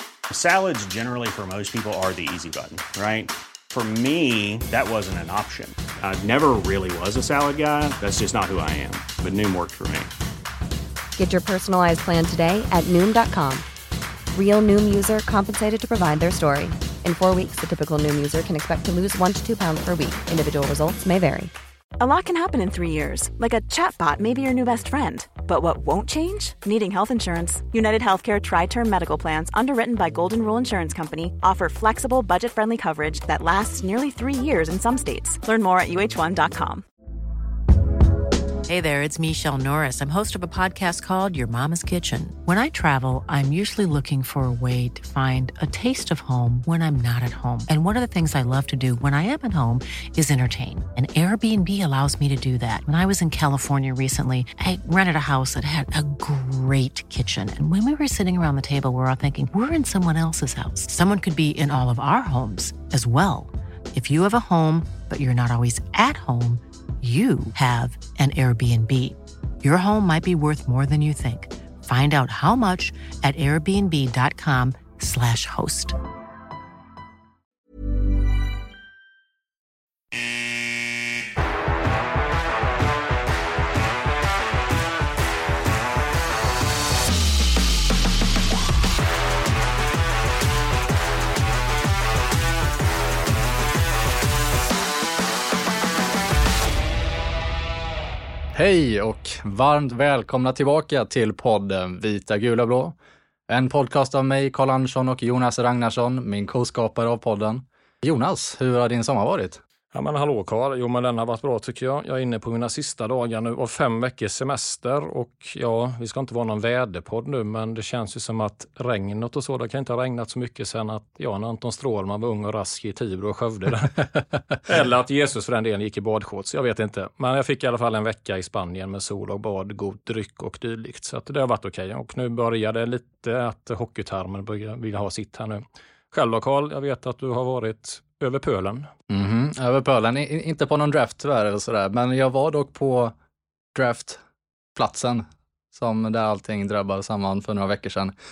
Salads, generally, for most people, are the easy button, right? For me, that wasn't an option. I never really was a salad guy. That's just not who I am. But Noom worked for me. Get your personalized plan today at Noom.com. Real Noom user compensated to provide their story. In four weeks, the typical Noom user can expect to lose one to two pounds per week. Individual results may vary. A lot can happen in three years, like a chatbot may be your new best friend. But what won't change? Needing health insurance. United Healthcare Tri Term Medical Plans, underwritten by Golden Rule Insurance Company, offer flexible, budget friendly coverage that lasts nearly three years in some states. Learn more at uh1.com. Hey there, it's Michelle Norris. I'm host of a podcast called Your Mama's Kitchen. When I travel, I'm usually looking for a way to find a taste of home when I'm not at home. And one of the things I love to do when I am at home is entertain. And Airbnb allows me to do that. When I was in California recently, I rented a house that had a great kitchen. And when we were sitting around the table, we we're all thinking, we're in someone else's house. Someone could be in all of our homes as well. If you have a home, but you're not always at home, you have an Airbnb. Your home might be worth more than you think. Find out how much at airbnb.com/slash host. Hej och varmt välkomna tillbaka till podden Vita, gula, blå. En podcast av mig, Karl Andersson och Jonas Ragnarsson, min co-skapare av podden. Jonas, hur har din sommar varit? Ja men hallå Karl, jo men den har varit bra tycker jag. Jag är inne på mina sista dagar nu av fem veckors semester och ja, vi ska inte vara någon väderpodd nu men det känns ju som att regnet och så, det kan inte ha regnat så mycket sen att ja, när Anton Strålman var ung och rask i Tibro och Skövde. Eller att Jesus för den delen gick i badshorts, jag vet inte. Men jag fick i alla fall en vecka i Spanien med sol och bad, god dryck och dylikt. Så att det har varit okej. Okay. Och nu börjar det lite att hockeytarmen vill ha sitt här nu. Själv då Karl, jag vet att du har varit över pölen. Mm -hmm. Över pölen, I, inte på någon draft tyvärr eller sådär, men jag var dock på draftplatsen som där allting drabbade samman för några veckor sedan.